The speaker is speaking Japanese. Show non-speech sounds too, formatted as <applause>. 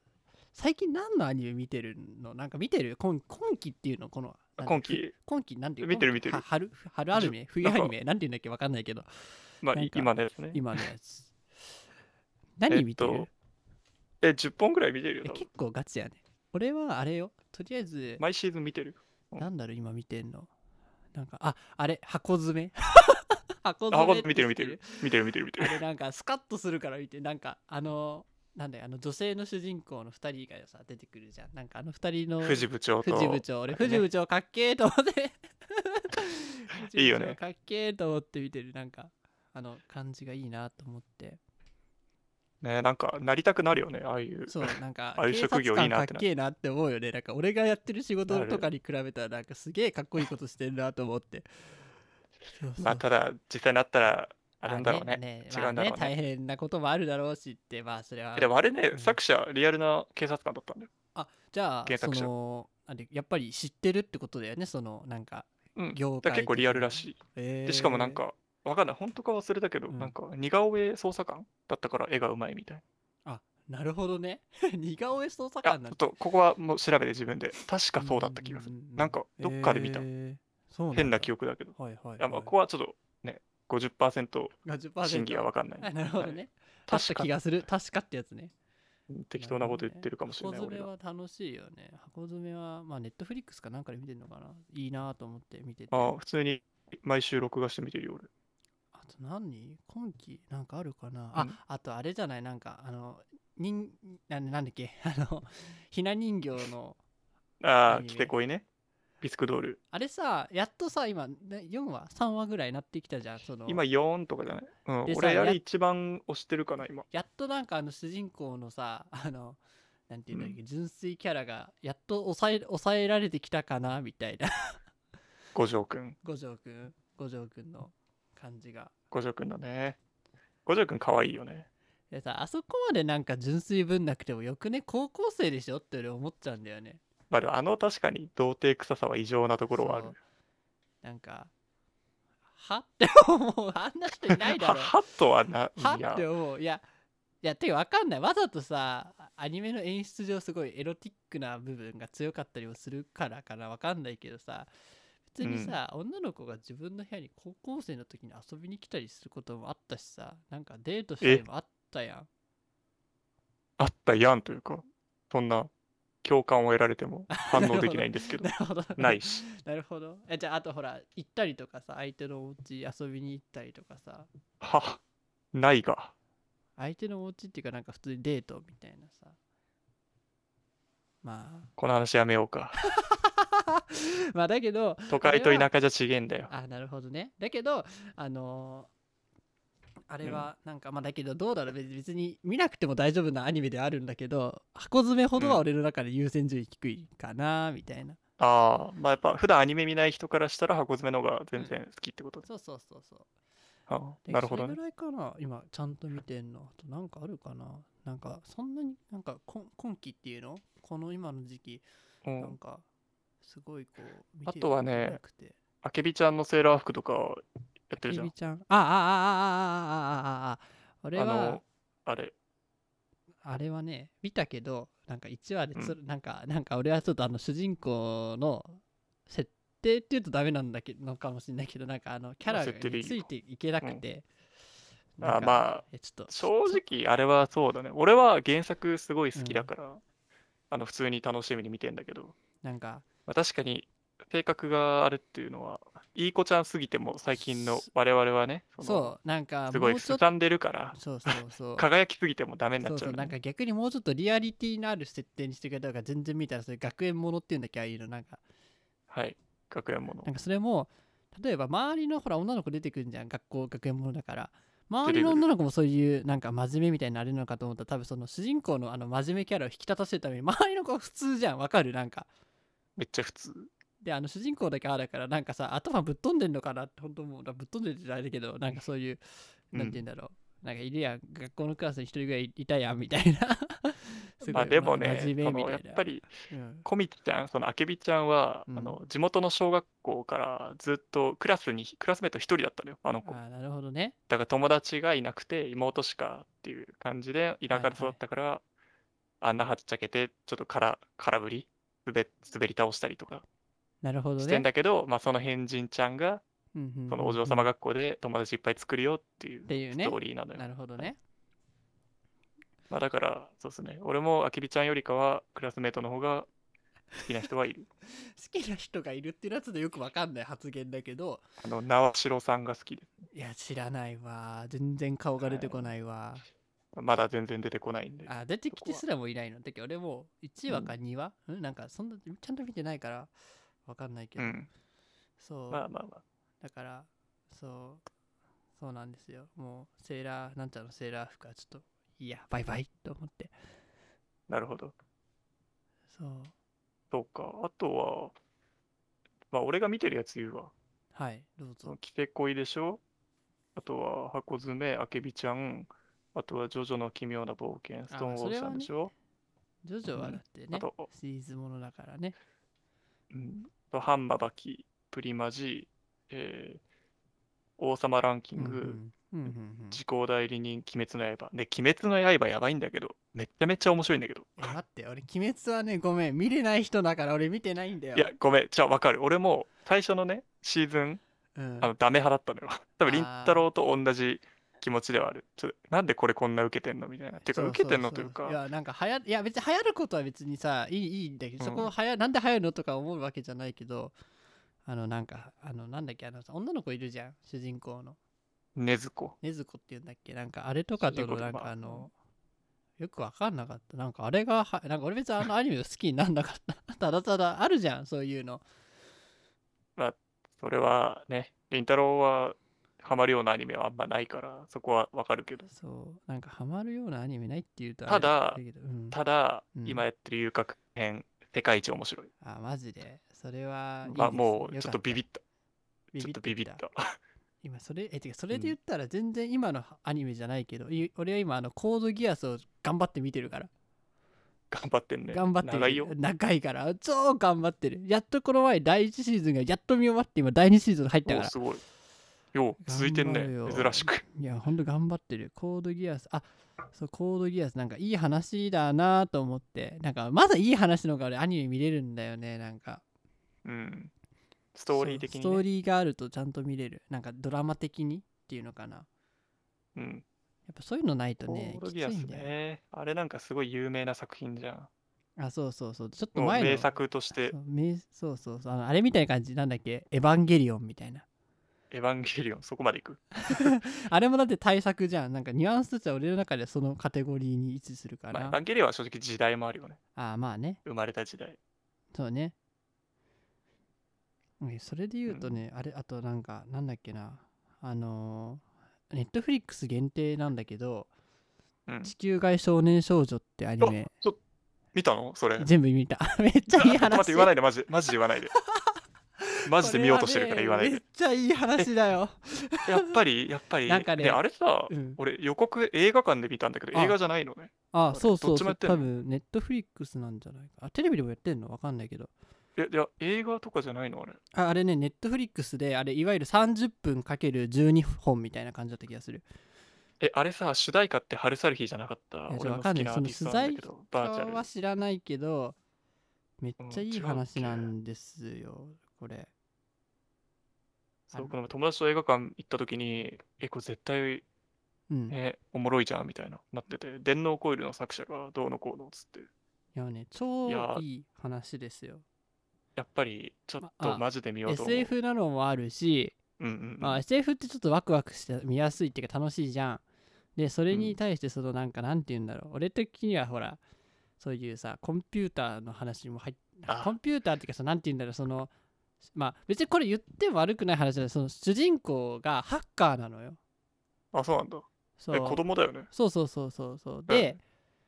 最近何のアニメ見てるのなんか見てる今今期っていうのこのなんだ今期今期なんていう見て今る見期てるは春春アニメ冬アなんかニメなんていうんだっけわかんないけ <laughs> どまあなんいか今のやつね今のやつ何見てる、えっとえ10本ぐらい見てるよえ多分結構ガチやね俺はあれよとりあえず毎シーズン見てるうんなんだろう今見てんのなんかああれ箱詰 <laughs> め箱あ詰め見てる見てって知ってる見てる見てるあ見てるれなんかスカッとするから見てなんかあのなんだよあの女性の主人公の2人がさ出てくるじゃん <laughs> なんかあの2人の富士部長と藤部長俺あれね藤部長かっけえと思って <laughs> いいよね藤部長かっけえと思って見てるなんかあの感じがいいなと思ってねなんかなりたくなるよねああいうそうなんかああいう職業いいなっ警察官かてなっけえなって思うよねなんか俺がやってる仕事とかに比べたらなんかすげえかっこいいことしてるなと思ってそうそうまあただ実際になったらあれなんだろうねね違うんだろうねまあ大変なこともあるだろうしってまあそれはえでもあれね、うん作者リアルな警察官だったんだよあじゃあ原そ作者のあれやっぱり知ってるってことだよねそのなんかうんだか業ら界結構リアルらい、しいえでしかもなんーかわかんない本当か忘れたけど、うんなんか似顔絵捜査官だったから絵がうまいみたいあなるほどね <laughs> 似顔絵捜査なあ官ちなょんってとここはもう調べて自分で確かそうだった気がする、うううなんかどっかで見たえーそうなんだ変な記憶だけどはいはい、はい、いやまあここはちょっとね50% 50%真偽は分かんないあ <laughs> なるほどね、はい確か気がする確かってやつね適当なこと言ってるかもしれない箱俺詰めがは楽しいよね箱詰めはまあネットフリックスかなんかで見てるのかないいなと思って見ててああ普通に毎週録画して見てるよ俺あと何今期なんかあるかなあ、うんあとあれじゃないなんかあの人なんなんだっけ <laughs> あのひな人形のあアニあメ来てこいねビスクドールあれさやっとさ今ね4話3話ぐらいなってきたじゃんその今4とかじゃない、うんで、さ俺あやれ一番押してるかな今やっとなんかあの主人公のさあのなんていうんだっけ、純粋キャラがやっと抑え抑えられてきたかなみたいな <laughs> 五条くん五条くん五条くんの感じが五条くんだね五条くんかわいいよねでさあそこまでなんか純粋ぶんなくてもよくね高校生でしょって俺思っちゃうんだよねまあでもあの確かに童貞臭さは異常なところはあるそうなんか、は <laughs> って思う。あんな人いないだはろ。はっとはなはいやって思う。いや、いや、てかわかんない。わざとさ、アニメの演出上すごいエロティックな部分が強かったりもするからかな。わかんないけどさ、別にさ、女の子が自分の部屋に高校生の時に遊びに来たりすることもあったしさ、なんかデートしたりもあったやん。 <laughs> あったやんというかそんな共感を得られても反応できないんですけ <laughs> どなるほど。ないしなるほど。えじゃあ、あとほら、行ったりとかさ、相手のお家遊びに行ったりとかさ、はないが相手のお家っていうかなんか普通にデートみたいなさまこの話やめようかあ <laughs> まあだけど都会と田舎じゃちげえんだよあなるほどねだけどあのーあれはなんか、まあだけどどうだろう別別に見なくても大丈夫なアニメではあるんだけど箱詰めほどはうん俺の中で優先順位低いかなみたいな、ああまあやっぱ普段アニメ見ない人からしたら箱詰めの方が全然好きってことで、そうそうそうそうああでなるほどそれねぐらいかな今ちゃんと見てんのあとなんかあるかななんかそんなになんかこん今期っていうのこの今の時期うなんんかすごいこう見あてるとはことねなくてあけびちゃんのセーラー服とかやってるエじゃんビちゃんあああああああああああ俺あはのあれあれはね見たけどなんか1話でつ、なんかなんか俺はちょっとあの主人公の設定っていうとダメなんだけのかもしれないけどなんかあのキャラ設定でいにいついよていけなくて、あーまああちょっと正直あれはそうだね俺は原作すごい好きだから、あの普通に楽しみに見てんだけど、なんかまあ、確かに性格があれっていうのはいい子ちゃんすぎても最近の我々はねそのそうなんかすごもいうちょすっとさんでるからそうそうそう <laughs> 輝きすぎてもダメになそっうちそゃう,、うね、なんか逆にもうちょっとリアリティのある設定にしてくれた方が全然見たらそれ学園ものっていうんだっけああいうのなんかはい学園ものなんかそれも例えば周りのほら女の子出てくるんじゃん学校学園ものだから周りの女の子もそういうなんか真面目みたいになれるのかと思ったら多分その主人公のあの真面目キャラを引き立たせるために周りの子は普通じゃんわかるなんかめっちゃ普通であの主人公だけああだからなんかさ頭ぶっ飛んでんのかなって本当もうぶっ飛んでるじゃないだけどなんかそういううん <laughs> なんて言うんだろう、なんかいるやん学校のクラスに一人ぐらいいたやんみたいなますごまいあでもまね、真面目そみのたやいっなぱりうんコミちゃん、そのあけびちゃんは、うんあの地元の小学校からずっとクラスにクラスメート一人だったのよ、あのあ子。だーなるほどねから友達がいなくて妹しかっていう感じで田舎で育ったから、あんなはっちゃけてちょっとから空振り滑滑り倒したりとかなるほどしてねんだけど、まあその変人ちゃんがうんうんうんうんそのお嬢様学校で友達いっぱい作るよっていっうストていうねーリーなのよ。なるほどねまあだからそうですね、俺もあけびちゃんよりかはクラスメートの方が好きな人はいる。好きな人がいるっていうのはちょっとよくわかんない発言だけどあの縄代さんが好きでいや知らないわ全然顔が出てこないわ、まだ全然出てこないんで。あ出てきそこてはすらもいないのだけど俺もう1話か2話、うん、なんかそんなちゃんと見てないからわかんないけうど、ん。そう、まあまあまあ。だからそうそうなんですよもうセーラーなんちゃらのセーラー服はちょっといいやバイバイと思ってなるほど。そうそうか。あとは、まあ俺が見てるやつ言うわ。はいどうそぞの、着てこいでしょあとは、箱詰め、あけびちゃん。あとは、ジョジョの奇妙な冒険、ストーンウォールさんでしょジョジョはうんだってあね、とシリーズものだからねうん。あと、ハンマバキ、プリマジ、えー王様ランキうんンうグ、んうんうんうん時効代理人、鬼滅の刃。ね、鬼滅の刃やばいんだけど、めっちゃめちゃ面白いんだけど。え待って俺鬼滅はねごめん見れない人だから俺見てないんだよいや、ごめん、じゃあわかる。俺も最初のね、シーズン、うんあのダメ派だったのよ。 <laughs> 多分あーりんたろーと同じ気持ちではある。ちょなんでこれこんな受けてんのみたいな。てかそう受けてんのそというそいか、やなんか流行いや別に流行ることは別にさいいいいんだけど、うんそこはやなんで流行るのとか思うわけじゃないけどあのなんかあのなんだっけあのさ女の子いるじゃん主人公のねずこ。禰豆子っていうんだっけなんかあれとかと主人の公なとんかかあのよくわかんなかったなんかあれがはなんか俺別にあのアニメを好きになんなかった <laughs> ただただあるじゃんそういうのそれはね、りんたろーはハマるようなアニメはあんまないから、そこはわかるけど。そうなんかハマるようなアニメないっていうとただあれけどうん、ただ、うん今やってる遊郭編、世界一面白い。あマジでそれはいいですあ、もうよちかょっとビビっった。たちょっとビビった。 <laughs> 今それえてかそれうんで言ったら全然今のアニメじゃないけど、い俺は今あのコードギアスを頑張って見てるから、頑張ってんね。頑張ってる長いよ。長いから超頑張ってるやっとこの前第1シーズンがやっと見終わって今第2シーズン入ったおかお、らすごい。よう、続いてんね頑張。るよ珍しく。いやほんと頑張ってるコードギアスあそうコードギアスなんかいい話だなと思ってなんかまだいい話の方が俺アニメ見れるんだよねなんかうん。ストーリー的に、ね。そうストーリーがあるとちゃんと見れるなんかドラマ的にっていうのかなやうん。っぱそういうのないとコねードギアスきついんだよね。あれなんかすごい有名な作品じゃん。あそうそうそうちょっともう前の名作としてそう名そうそうそうあのあれみたいな感じなんだっけエヴァンゲリオンみたいな「エヴァンゲリオン」そこまでいくあれもだって大作じゃんなんかニュアンスとしては俺の中でそのカテゴリーに位置するかまあエら、ヴァンゲリオンは正直時代もあるよねああまあね生まれた時代そうねうんそれで言うとね、あれあとなんかなんだっけなあのネットフリックス限定なんだけどう「んち地球外少年少女」ってアニメょ見たのそれ全部見た <laughs> めっちゃいいあちょっと待話って言わないでマジマジで言 <laughs> わないでマジで見ようとしてるから言わないこれはねめでっちゃいい話だよ、やっぱりやっぱりなんかねね <laughs> あれさうん、俺予告映画館で見たんだけどあ映画じゃないのねああれそうそうどっちそもやうってん多の分ネットフリックスなんじゃないかあテレビでもやってんのわかんないけどえいや映画とかじゃないのあれああれねネットフリックスであれいわゆる30分かける12本みたいな感じだった気がするえあれさ主題歌って春サルヒじゃなかったいやち俺ょのわか好んないきなアーティストなんだけそどバーチャ今日はル知らないけどめっちゃいいうん違うっけ話なんですよこれそうこの前友達と映画館行った時にえこれ絶対うん、ね、おもろいじゃんみたいななってて電脳コイルの作者がどうのこうのっつっていやね超いやいい話ですよやっぱりちょっまあとマジで見ようと思う、 SF なのもあるし、うんうんまあ、SF ってちょっとワクワクして見やすいっていうか楽しいじゃんでそれに対してそのなんかなんて言うんだろう、俺的にはほらそういうさコンピューターの話も入っあコンピューターっていうかそのなんて言うんだろうそのまあ別にこれ言っても悪くない話だけどその主人公がハッカーなのよあそうなんだそえ子う供だよねそうそうそうそうそうで、